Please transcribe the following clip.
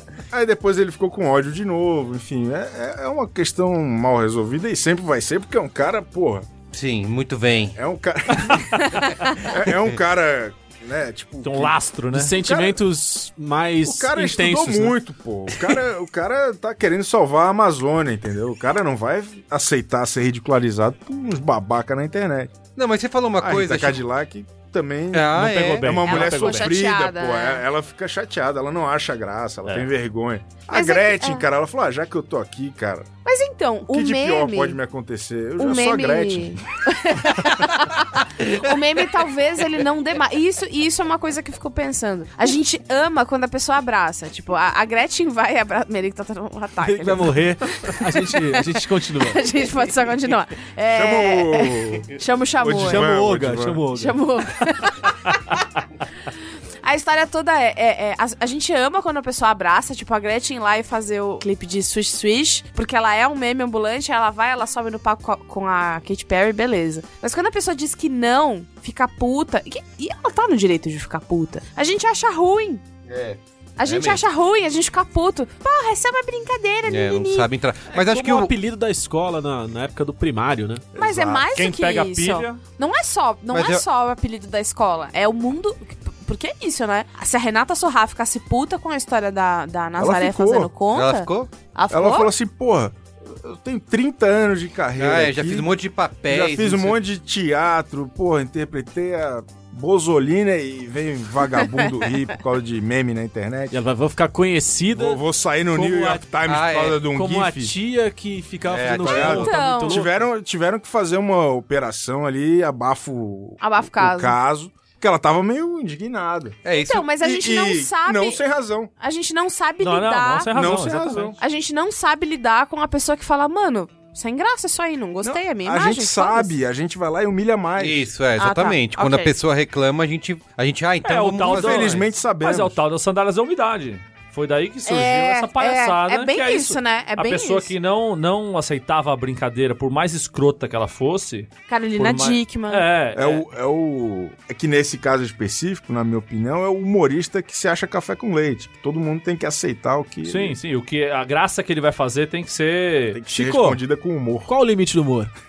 aí depois ele ficou com ódio de novo, enfim. É, é- é uma questão mal resolvida e sempre vai ser, porque é um cara, porra, Sim, muito bem. é um cara. é, é um cara, né, tipo. Tem que- um lastro, né? de sentimentos mais o cara intensos. estudou né? muito, pô. O cara, o cara tá querendo salvar a Amazônia, entendeu? O cara não vai aceitar ser ridicularizado por uns babaca na internet. Não, mas você falou uma A coisa. Rita Cadillac também Ah, não é. pegou tipo É bem. uma Ela mulher pegou bem. sofrida, Chateada, pô. né? é- Ela fica chateada, ela não acha graça, ela É. tem vergonha. A Mas é que- Gretchen, é. cara, ela falou: ah, já que eu tô aqui, cara, Mas então, o que o de pior meme. pode me acontecer? Eu o já sou a Gretchen. meme. o meme talvez ele não dê mais. Isso, isso é uma coisa que eu fico pensando. A gente ama quando a pessoa abraça. Tipo, a, a Gretchen vai abraçar. Merik tá tendo um ataque. Ele vai ali. morrer. A gente, a gente continua. A gente pode só continuar. Chama É... o. Chama o Chamor. Odivan. Chama o Olga, Odivan. chama o Olga. Chamou. A história toda é, é- é- a, a gente ama quando a pessoa abraça, tipo a Gretchen lá e fazer o clipe de Swish Swish, porque ela é um meme ambulante, ela vai, ela sobe no palco com a, com a Katy Perry, beleza. Mas quando a pessoa diz que não, fica puta, e, que- e ela tá no direito de ficar puta, a gente acha ruim. É. A gente mesmo. acha ruim, a gente fica puto. Porra, essa é uma brincadeira, É, não mimimi. sabe entrar. Mas acho Como que o o. apelido da escola na, na época do primário, né? Mas é Exato. mais Quem do que pega a isso. pilha. Não é só, não Mas é eu- só o apelido da escola, é o mundo. Porque é isso, né? Se a Renata Sorrá ficasse puta com a história da, da Nazaré ficou. fazendo conta. Ela ficou? Ela Ela ficou? falou assim: porra, eu tenho 30 anos de carreira. Ah, é, já aqui, fiz um monte de papéis. Já fiz não um sei- monte de teatro, porra, interpretei a Bozolina e vem vagabundo rir por causa de meme na E internet. ela vai vou ficar conhecida Vou, vou sair no Como New a- York Times Ah, por é, causa de um como a GIF. tia que ficava É, fazendo tá ligado? conta, Então. muito louco. Tiveram, tiveram que fazer uma operação ali, abafo, Abafa o o caso. caso, porque ela tava meio indignada. É isso. Então, mas a E- gente e não sabe. Não sem razão. A gente não sabe Não, não, lidar. não, sem razão. não sem exatamente. razão. A gente não sabe lidar com a pessoa que fala, mano, sem graça isso aí, não gostei, é minha a imagem. gente foda-se." sabe, a gente vai lá e humilha mais. Isso, é, tá. exatamente. Quando Ok. a pessoa reclama, a gente. A gente, ah, então É, o vamos tal fazer do- isso. Felizmente sabemos. Mas é o tal das sandálias da umidade. Foi daí que surgiu É, essa palhaçada. é, é bem que é isso, né? É a bem pessoa isso. que não, não aceitava a brincadeira, por mais escrota que ela fosse. Carolina por mais- Dickman. É, É o, é o. É que nesse caso específico, na minha opinião, é o humorista que se acha café com leite. Todo mundo tem que aceitar o que. é, Sim, sim. O que, a graça que ele vai fazer tem que ser. Tem que ser Chico. respondida com humor. Qual o limite do humor?